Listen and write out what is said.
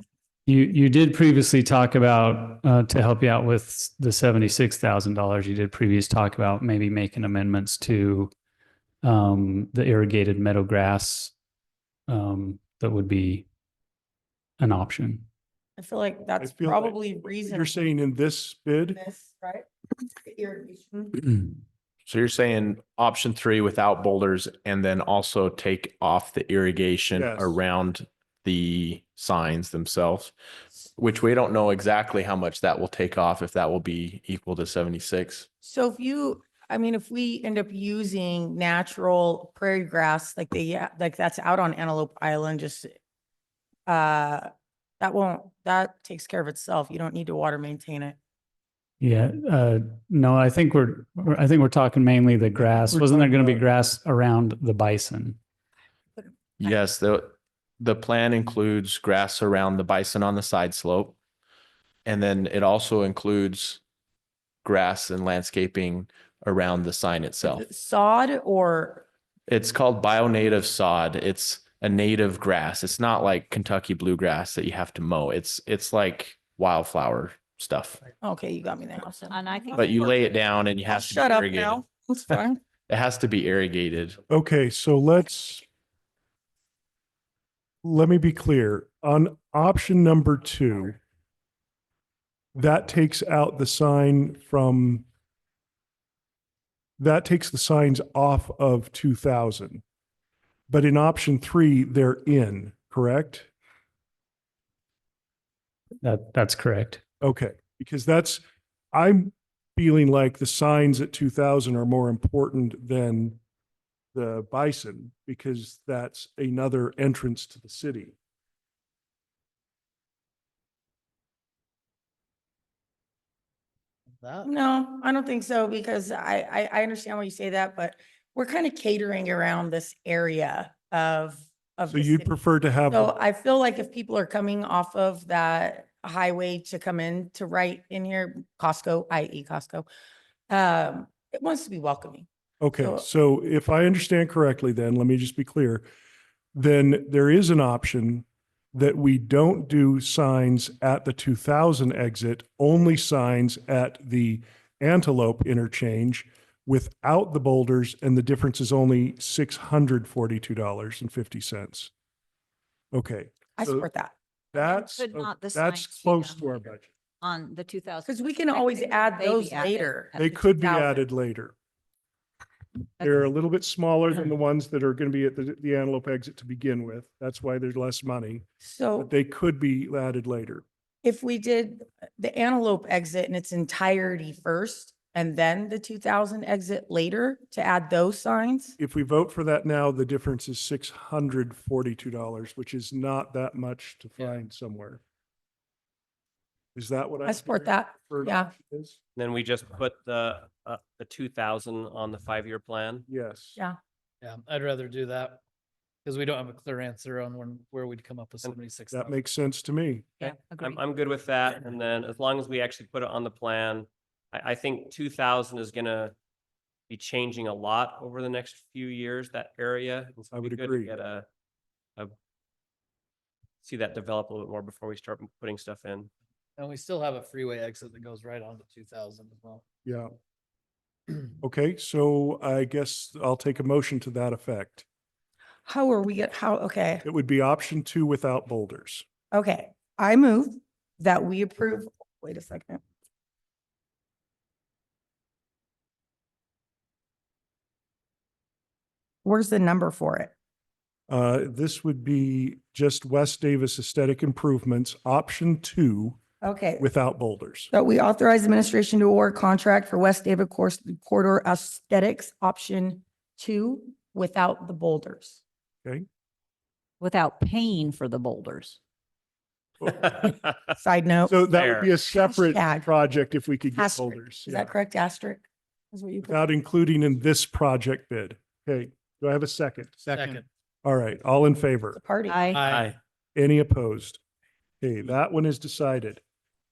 You, you did previously talk about, uh, to help you out with the $76,000, you did previous talk about maybe making amendments to, um, the irrigated meadow grass. Um, that would be an option. I feel like that's feel like probably reason. you're saying in this bid, This, right? Irrigation. So you're saying option three without boulders and then also take off the irrigation Yes. around the signs themselves, which we don't know exactly how much that will take off, if that will be equal to seventy-six. So if you, I mean, if we end up using natural prairie grass, like they, yeah, like that's out on Antelope Island, just uh, that won't, that takes care of itself. You don't need to water maintain it. Yeah, uh, no, I think we're, we're- I think we're talking mainly the grass. we're Wasn't there talking going to be about- grass around the bison? Yes, the, the plan includes grass around the bison on the side slope. And then it also includes grass and landscaping around the sign itself. Sod or, It's called bionative sod. It's a native grass. It's not like Kentucky bluegrass that you have to mow. It's it's like wildflower stuff. okay, you got me there. Awesome. And I think. But you lay it down and you I'll have to be Shut up irrigated. now. It's fine. It has to be irrigated. okay, so let's let me be clear, on option number two, that takes out the sign from that takes the signs off of two thousand. But in option three, they're in, correct? That, that's correct. Okay, because that's, I'm feeling like the signs at two thousand are more important than the bison, because that's another entrance to the city. No, I don't think so because I, I, I understand why you say that, but we're kind of catering around this area of, of. So the you'd city. prefer to have, So a- I feel like if people are coming off of that highway to come in to right in here, Costco, i.e. Costco, um, it wants to be welcoming. okay, so- so if I understand correctly, then, let me just be clear. Then there is an option that we don't do signs at the two thousand exit, only signs at the Antelope interchange without the boulders, and the difference is only six hundred forty-two dollars and fifty cents. Okay, I So support that. that's, could o- not the that's signs be close done to our later? budget. On the two thousand. Because we can always add those later. They could be added later. They're a little bit smaller than the ones that are going to be at the, the Antelope exit to begin with. That's why there's less money, So but they could be added later. if we did the Antelope exit in its entirety first and then the two thousand exit later to add those signs, If we vote for that now, the difference is six hundred forty-two dollars, which is not that much to find somewhere. Is that what I? I support that. heard for yeah. option is? Then we just put the, uh, the two thousand on the five-year plan. Yes. Yeah. Yeah, I'd rather do that because we don't have a clear answer on when, where we'd come up with And seventy-six. That makes sense to me. Yeah, I'm, agree. I'm good with that. And then as long as we actually put it on the plan, I, I think two thousand is gonna be changing a lot over the next few years, that area. and so I it'd would be good to agree. Get a, a, see that develop a little bit more before we start putting stuff in. And we still have a freeway exit that goes right on to two thousand as well. Yeah. Okay, so I guess I'll take a motion to that effect. How are we get, how, okay, It would be option two without boulders. okay. I move that we approve, wait a second. Where's the number for it? Uh, this would be just West Davis aesthetic improvements, option two, Okay. without boulders. That we authorize administration to award contract for West David Course Corridor Aesthetics Option Two without the boulders. Without paying for the boulders. Side note, So that would be Fair. a separate Hashtag. project if we could get Asterisk. boulders. is yeah, that correct? Asterisk? Is what you put? Without including in this project bid. Okay, do I have a second? Second. All right, all in It's favor? a Party. I, Aye. Any opposed? Okay, that one is decided.